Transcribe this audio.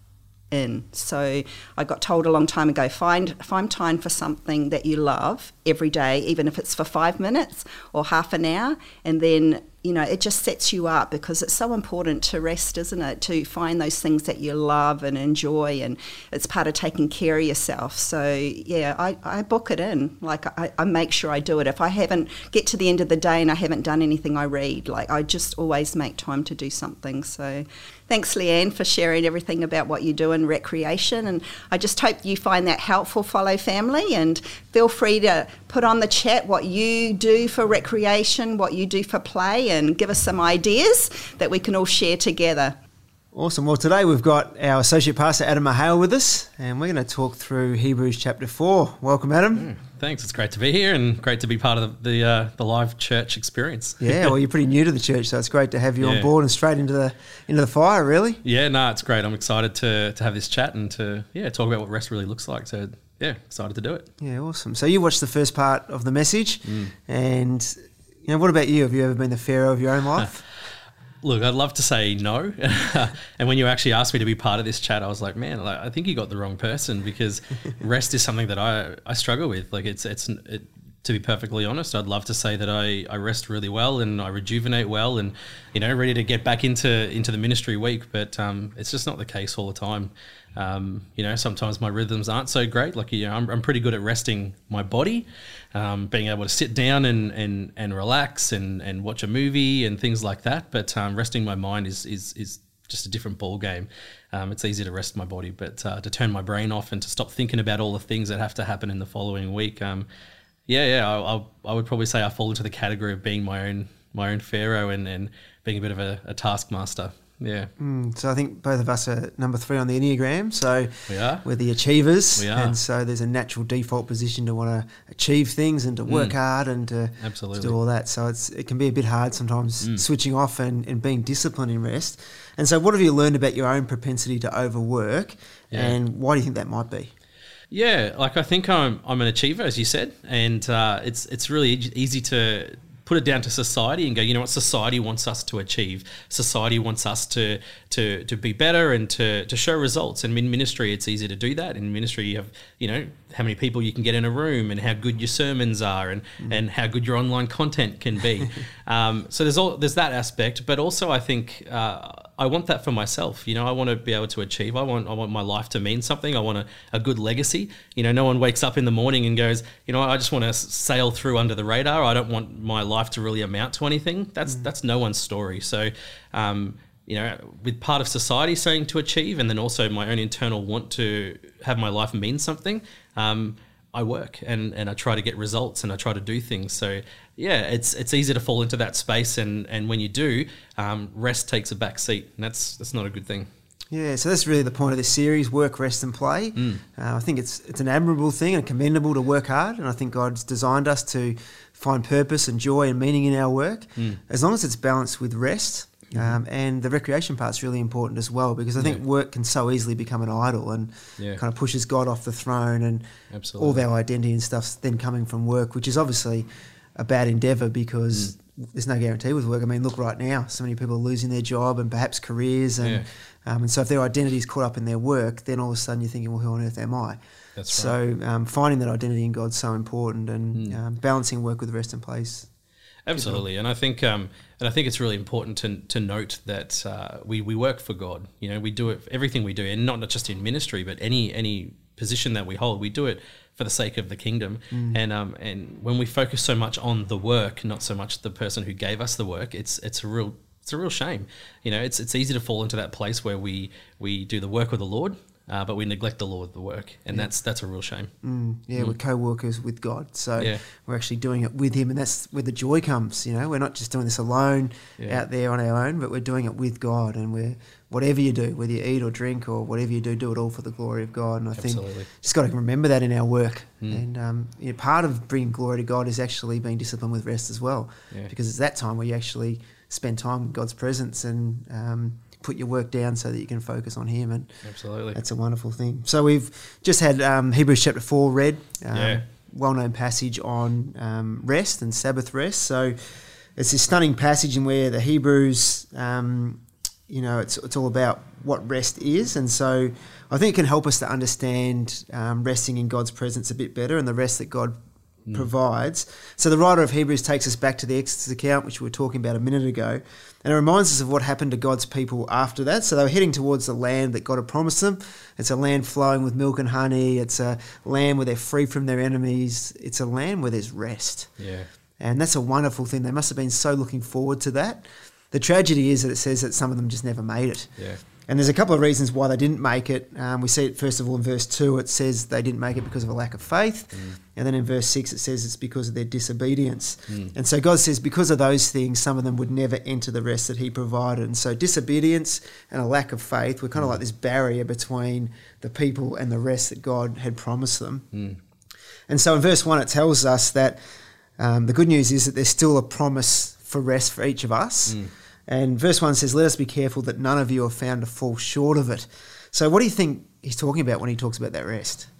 in. So I got told a long time ago find find time for something that you love every day, even if it's for five minutes or half an hour, and then you know, it just sets you up because it's so important to rest, isn't it? To find those things that you love and enjoy, and it's part of taking care of yourself. So, yeah, I, I book it in. Like, I, I make sure I do it. If I haven't get to the end of the day and I haven't done anything, I read. Like, I just always make time to do something. So, thanks, Leanne, for sharing everything about what you do in recreation. And I just hope you find that helpful, Follow Family. And feel free to put on the chat what you do for recreation, what you do for play and give us some ideas that we can all share together. Awesome. Well, today we've got our Associate Pastor Adam Mahale with us, and we're going to talk through Hebrews chapter 4. Welcome, Adam. Mm, thanks. It's great to be here and great to be part of the, the, uh, the live church experience. yeah, well, you're pretty new to the church, so it's great to have you yeah. on board and straight into the into the fire, really. Yeah, no, it's great. I'm excited to, to have this chat and to yeah talk about what rest really looks like. So, yeah, excited to do it. Yeah, awesome. So, you watched the first part of the message, mm. and you know, what about you? Have you ever been the pharaoh of your own life? Look, I'd love to say no. and when you actually asked me to be part of this chat, I was like, man, like, I think you got the wrong person because rest is something that I, I struggle with. Like it's it's it, to be perfectly honest, I'd love to say that I, I rest really well and I rejuvenate well and you know ready to get back into into the ministry week, but um, it's just not the case all the time. Um, you know, sometimes my rhythms aren't so great. Like, you know, I'm, I'm pretty good at resting my body, um, being able to sit down and, and, and relax and, and watch a movie and things like that. But um, resting my mind is, is, is just a different ball game. Um, it's easy to rest my body, but uh, to turn my brain off and to stop thinking about all the things that have to happen in the following week. Um, yeah, yeah, I, I, I, would probably say I fall into the category of being my own my own pharaoh and, and being a bit of a, a taskmaster. Yeah. Mm, so I think both of us are number three on the Enneagram. So we are. We're the achievers. We are. And so there's a natural default position to want to achieve things and to work mm. hard and to, Absolutely. to do all that. So it's it can be a bit hard sometimes mm. switching off and, and being disciplined in rest. And so what have you learned about your own propensity to overwork yeah. and why do you think that might be? Yeah, like I think I'm I'm an achiever, as you said, and uh, it's it's really easy to put it down to society and go, you know what, society wants us to achieve. Society wants us to to to be better and to to show results. And in ministry, it's easy to do that. In ministry, you have you know how many people you can get in a room and how good your sermons are and mm. and how good your online content can be. um, so there's all there's that aspect, but also I think. Uh, I want that for myself. You know, I want to be able to achieve. I want I want my life to mean something. I want a, a good legacy. You know, no one wakes up in the morning and goes, you know, I just want to sail through under the radar. I don't want my life to really amount to anything. That's mm. that's no one's story. So, um, you know, with part of society saying to achieve, and then also my own internal want to have my life mean something. Um, I work and, and I try to get results and I try to do things. So yeah, it's it's easy to fall into that space, and, and when you do, um, rest takes a back seat, and that's that's not a good thing. Yeah, so that's really the point of this series: work, rest, and play. Mm. Uh, I think it's it's an admirable thing and commendable to work hard, and I think God's designed us to find purpose and joy and meaning in our work, mm. as long as it's balanced with rest. Mm-hmm. Um, and the recreation part's really important as well because I think yeah. work can so easily become an idol and yeah. kind of pushes God off the throne and Absolutely. all of our identity and stuff's then coming from work, which is obviously a bad endeavour because mm. there's no guarantee with work. I mean, look right now, so many people are losing their job and perhaps careers, and yeah. um, and so if their identity is caught up in their work, then all of a sudden you're thinking, well, who on earth am I? That's so right. um, finding that identity in God's so important, and mm. um, balancing work with rest and place. Absolutely, and I think um, and I think it's really important to, to note that uh, we, we work for God. You know, we do it everything we do, and not, not just in ministry, but any any position that we hold, we do it for the sake of the kingdom. Mm. And um, and when we focus so much on the work, not so much the person who gave us the work, it's it's a real it's a real shame. You know, it's it's easy to fall into that place where we we do the work of the Lord uh, but we neglect the Lord, the work, and yeah. that's that's a real shame. Mm, yeah, mm. we're co-workers with God, so yeah. we're actually doing it with Him, and that's where the joy comes. You know, we're not just doing this alone yeah. out there on our own, but we're doing it with God, and we're whatever you do, whether you eat or drink or whatever you do, do it all for the glory of God. And I Absolutely. think just got to remember that in our work. Mm. And um, you know, part of bringing glory to God is actually being disciplined with rest as well, because it's that time where you actually spend time in God's presence and um, put your work down so that you can focus on Him. And absolutely, that's a wonderful thing. So we've just had um, Hebrews chapter four read. Um, yeah. Well-known passage on um, rest and Sabbath rest. So it's this stunning passage in where the Hebrews, um, you know, it's it's all about what rest is, and so I think it can help us to understand um, resting in God's presence a bit better and the rest that God provides. So the writer of Hebrews takes us back to the Exodus account, which we were talking about a minute ago, and it reminds us of what happened to God's people after that. So they were heading towards the land that God had promised them. It's a land flowing with milk and honey. It's a land where they're free from their enemies. It's a land where there's rest. Yeah. And that's a wonderful thing. They must have been so looking forward to that. The tragedy is that it says that some of them just never made it. Yeah. And there's a couple of reasons why they didn't make it. Um, we see it first of all in verse 2, it says they didn't make it because of a lack of faith. Mm. And then in verse 6, it says it's because of their disobedience. And so God says, because of those things, some of them would never enter the rest that He provided. And so disobedience and a lack of faith were kind of like this barrier between the people and the rest that God had promised them. And so in verse 1, it tells us that um, the good news is that there's still a promise for rest for each of us. And verse 1 says, Let us be careful that none of you are found to fall short of it. So, what do you think he's talking about when he talks about that rest?